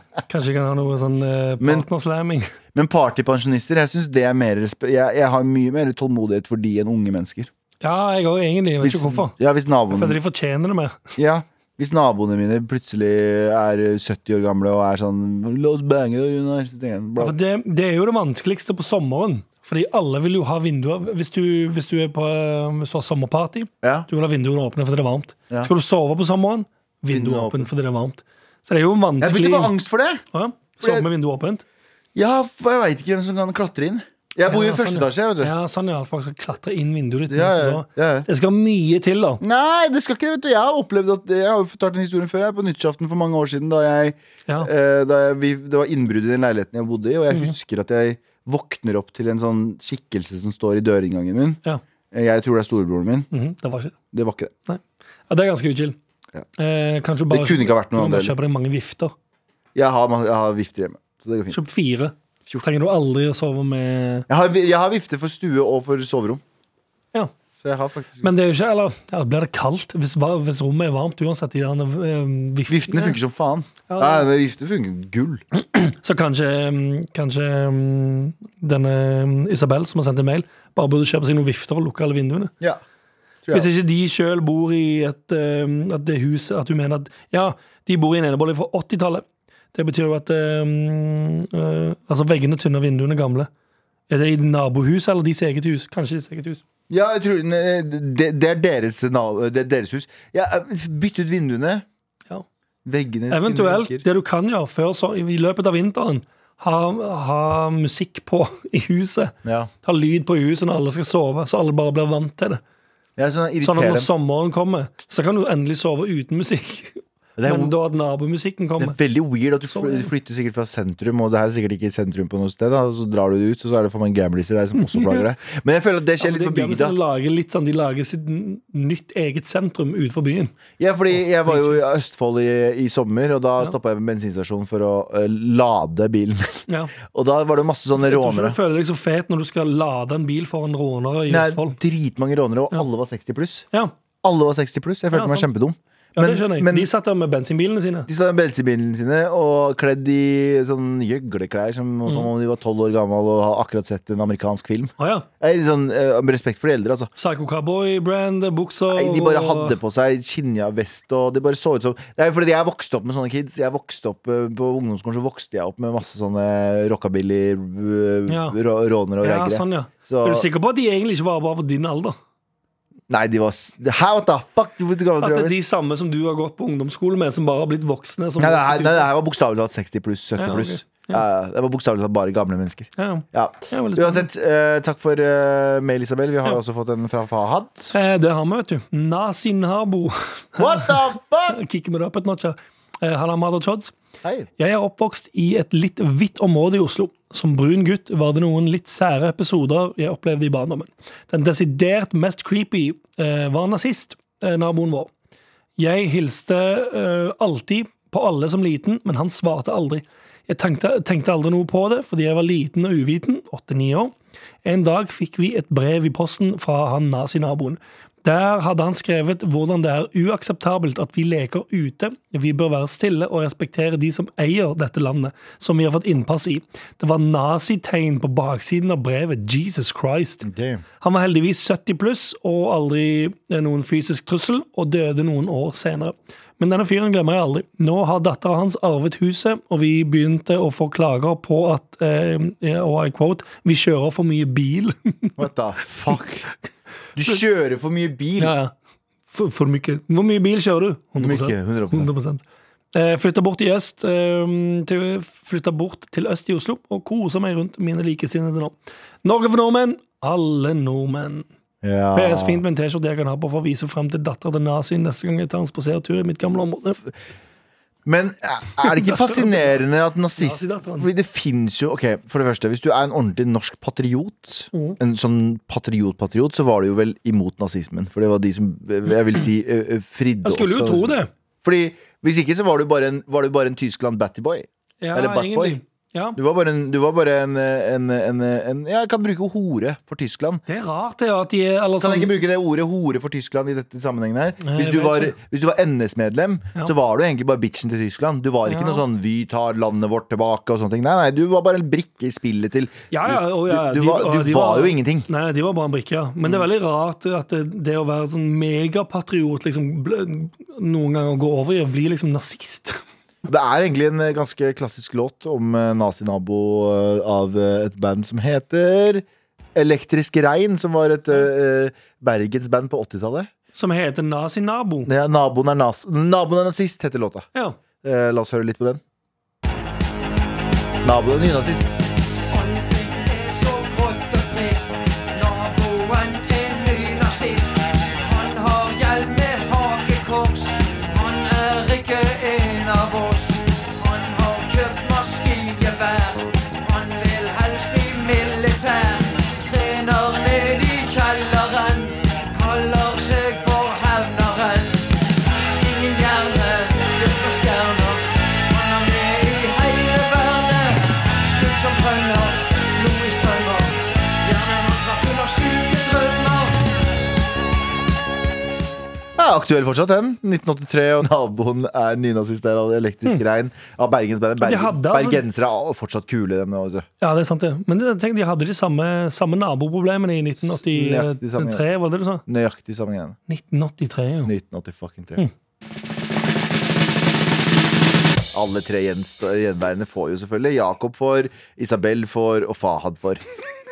Kanskje jeg kan ha noe sånn eh, Men- partnerslamming. Men partypensjonister, jeg synes det er mer respe- jeg, jeg har mye mer tålmodighet for de enn unge mennesker. Ja, jeg òg, egentlig. Jeg vet ikke hvorfor. ja, hvis, Jeg føler naboene, de fortjener det mer. ja, hvis naboene mine plutselig er 70 år gamle og er sånn La oss bange, da, Runar. Så tenker jeg, bra. For det, det er jo det vanskeligste på sommeren. Fordi alle vil jo ha vinduer Hvis du, hvis du, er på, eh, hvis du har sommerparty, Ja. du vil ha vinduene åpne fordi det er varmt. Ja. Skal du sove på sommeren, vinduet Vinduet åpent fordi det er varmt. Så det er jo Jeg begynte vanskelig å få angst for det! ja, Fordi jeg- Sove med vinduet åpent. Ja, for jeg veit ikke hvem som kan klatre inn. Jeg bor Ja, i første sånn, etasje, vet du. Ja, sånn ja, at folk skal klatre inn vinduet ditt. Ja, ja, mens du ja, sover. ja. Det skal mye til, da. Nei, det skal ikke det, vet du. Jeg har opplevd at Jeg har jo fortalt den historien før. Jeg på nyttårsaften for mange år siden, da jeg Ja. Mhm. Eh, da jeg, vi, det var innbrudd i den leiligheten jeg bodde i, og jeg husker at jeg våkner opp til en sånn skikkelse som står i dørinngangen min. Ja. Eh, Jeg tror det er storebroren min. Mhm, det var ikke det. Det var ikke det. Nei. Ja, det er ganske uchill. Ja. Eh, kanskje bare, kunne ikke ha vært noe Du må bare annet Kjøpe deg mange vifter. Jeg har, ma- jeg har vifter hjemme. Så det går fint. Kjøp fire. Trenger du aldri å sove med Jeg har, vi- jeg har vifter for stue og for soverom. Ja. Så jeg har faktisk Men det er jo ikke Eller ja, blir det kaldt hvis, va- hvis rommet er varmt uansett? De der, eh, viftene, Viftene funker som faen. Ja, Nei, det- det vifter funker gull. Så kanskje, mm, kanskje mm, denne mm, Isabel som har sendt en mail, bare burde kjøpe seg noen vifter og lukke alle vinduene. Ja. Tror Hvis jeg. ikke de sjøl bor i et eh, at det huset At du mener at Ja, de bor i en enebolig fra mm, 80-tallet. Det betyr jo at eh, eh, Altså, veggene er tynne og vinduene er gamle. Er det i nabohus eller deres eget hus? Kanskje deres eget hus. Ja, jeg tror ne, det, det, er deres, nav- det er deres hus. Ja, bytt ut vinduene. Ja. Veggene til Eventuelt, vinduer. det du kan gjøre før, så, i løpet av vinteren, ha, ha musikk på i huset. Ja. Ta lyd på i huset når alle skal sove, så alle bare blir vant til det. ja, sånn Sånn at irriterende. når sommeren kommer, så kan du endelig sove uten musikk. Det er, Men da at nabomusikken det kommer. er veldig weird at du fl- Sånn. du flytter sikkert fra sentrum, og det her er sikkert ikke sentrum på noe sted, da, og så drar du det ut, og så er det for mange gambliser der som også plager deg. Men jeg føler at det Ja, skjer for litt det på er gøy hvis bygda. De lager, litt sånn, de lager sitt n- nytt eget sentrum utenfor byen. Ja, fordi jeg var jo i Østfold i, i sommer, og da stoppa jeg ved bensinstasjonen for å eh, lade bilen. Ja. og da var det masse sånne Jeg tror ikke rånere. du føler deg så fet når du skal lade en bil for en rånere i Det er Østfold. dritmange rånere, og alle var 60 pluss. Ja, Alle var 60 pluss. Jeg følte Ja, meg sant. kjempedum. ja det skjønner jeg. men de satt der med bensinbilene sine. de satt med belsebilene sine og kledd i sånn gjøgleklær som Mm. som om de var tolv år gammel og har akkurat sett en amerikansk film. Å ja. Nei, sånn, eh, med respekt for de eldre, altså. Psycho Cowboy-brand, bukser Nei, de bare og- hadde på seg skinnja-vest og det bare så ut som Det er fordi jeg vokste opp med sånne kids. Jeg vokste opp eh, På ungdomsskolen så vokste jeg opp med masse sånne rockabilly, eh, Ja. rå- rånere og ja, raggere. sånn, ja. Så- Er du sikker på at de egentlig ikke var bare på din alder? Nei, de var s- How the fuck? Hvor gammel At tror du jeg det er ble? de samme som du har gått på ungdomsskole med, som bare har blitt voksne? Som Nei, det her, nei, det her var bokstavelig talt 60 pluss, 70 Ja, ok. pluss. Ja, ja, det var bokstavelig talt bare gamle mennesker. ja. Ja. Ja, veldig spennende. Uansett, eh, takk for eh, mail, Isabel. Vi har jo også fått en fra Fahad. Eh, Det har vi, vet du. Nasinhabo. What the fuck?! Kicker vi det opp et notch her. Eh, Halla, Mother Chods. Hei. Jeg er oppvokst i et litt hvitt område i Oslo. Som brun gutt var det noen litt sære episoder jeg opplevde i barndommen. Den desidert mest creepy eh, var nazist, eh, naboen vår. Jeg hilste eh, alltid på alle som liten, men han svarte aldri. Jeg tenkte, tenkte aldri noe på det, fordi jeg var liten og uviten, 8-9 år. En dag fikk vi et brev i posten fra han nazinaboen. Der hadde han skrevet hvordan det er uakseptabelt at vi leker ute. Vi bør være stille og respektere de som eier dette landet, som vi har fått innpass i. Det var nazitegn på baksiden av brevet. Jesus Christ. Damn. Han var heldigvis 70 pluss og aldri noen fysisk trussel, og døde noen år senere. Men denne fyren glemmer jeg aldri. Nå har dattera hans arvet huset, og vi begynte å få klager på at eh, og I quote, vi kjører for mye bil. What the fuck? Du kjører for mye bil. ja, ja. For, for mye. Hvor mye bil kjører du? 100%. Mye, 100%. 100%. Eh, flytta bort, i øst, eh, til, flytta bort til øst i Oslo og koser meg rundt mine likesinnede nå. Norge for nordmenn! Alle nordmenn. Ja. PS fint med en T-skjorte jeg kan ha på for å vise frem til dattera til nazien neste gang jeg tar en spasertur i mitt gamle område. Men er det ikke fascinerende at nazist Nazidatteren. Fordi det fins jo Ok, for det første, hvis du er en ordentlig norsk patriot, Mm. en sånn patriot-patriot, så var du jo vel imot nazismen. For det var de som, jeg vil si, eh, eh, fridde Jeg skulle jo fra tro nazismen. det. Fordi hvis ikke, så var du bare en, var du bare en Tyskland Battyboy. Ja, Eller Batboy. egentlig. Ja. Du var bare en, du var bare en, eh, en, en, en Ja, jeg kan bruke hore for Tyskland. Det er rart det, at de er eller Kan sånn, jeg ikke bruke det ordet hore for Tyskland i dette sammenhengen her? Nei, Hvis Eh, jeg du vet var, ikke. hvis du var NS-medlem, så var du egentlig bare bitchen til Tyskland. Du var ikke Ja. noe sånn 'vi tar landet vårt tilbake' og sånne ting. Nei, nei, du var bare en brikke i spillet til ja, ja, å, ja, Du, du, de- var, å, du de var jo ingenting. Mm. Nei, de var bare en brikke, ja. Men det er veldig rart at det, det å være sånn megapatriot liksom, ble- noen ganger går over i å bli liksom nazist. Det er egentlig en eh, ganske klassisk låt om eh, nazinabo eh, av eh, et band som heter Elektrisk Regn, som var et eh, eh, bergensband på 80-tallet. Som heter nazinabo. Det er Naboen er, nas Naboen er nazist, heter låta. Ja. Eh, la oss høre litt på den. Naboen er nynazist. Allting er så grått og trist. Naboen er ny nazist. Han har hjelm med hakekors. Han er ikke en av oss. Han har kjøpt maskingevær. Han vil helst bli militær. Trener ned i kjelleren. Kaller seg for hevneren. Ingen hjerne, virker stjerner. Han er med i hele verden. Skudd som brønner, blod i strømmer. Hjernen hans er full av syke drømmer. Ja, aktuell fortsatt, den. 1983, og naboen er nynazist der, og elektrisk regn. Ja, Bergensbandet. Hmm. De Bergen, hadde altså- Bergensere er fortsatt kule, dem. Altså. ja, det er sant det. Men det- tenk, de hadde de samme, samme naboproblemene i Ja, de samme, ja. 1983, var det det du sa? Nøyaktig samme greiene. 1983, ja. 1980 fucking tre. Hmm. Alle tre gjenst- gjenværende får jo selvfølgelig. Jakob får, Isabel får og Fahad får.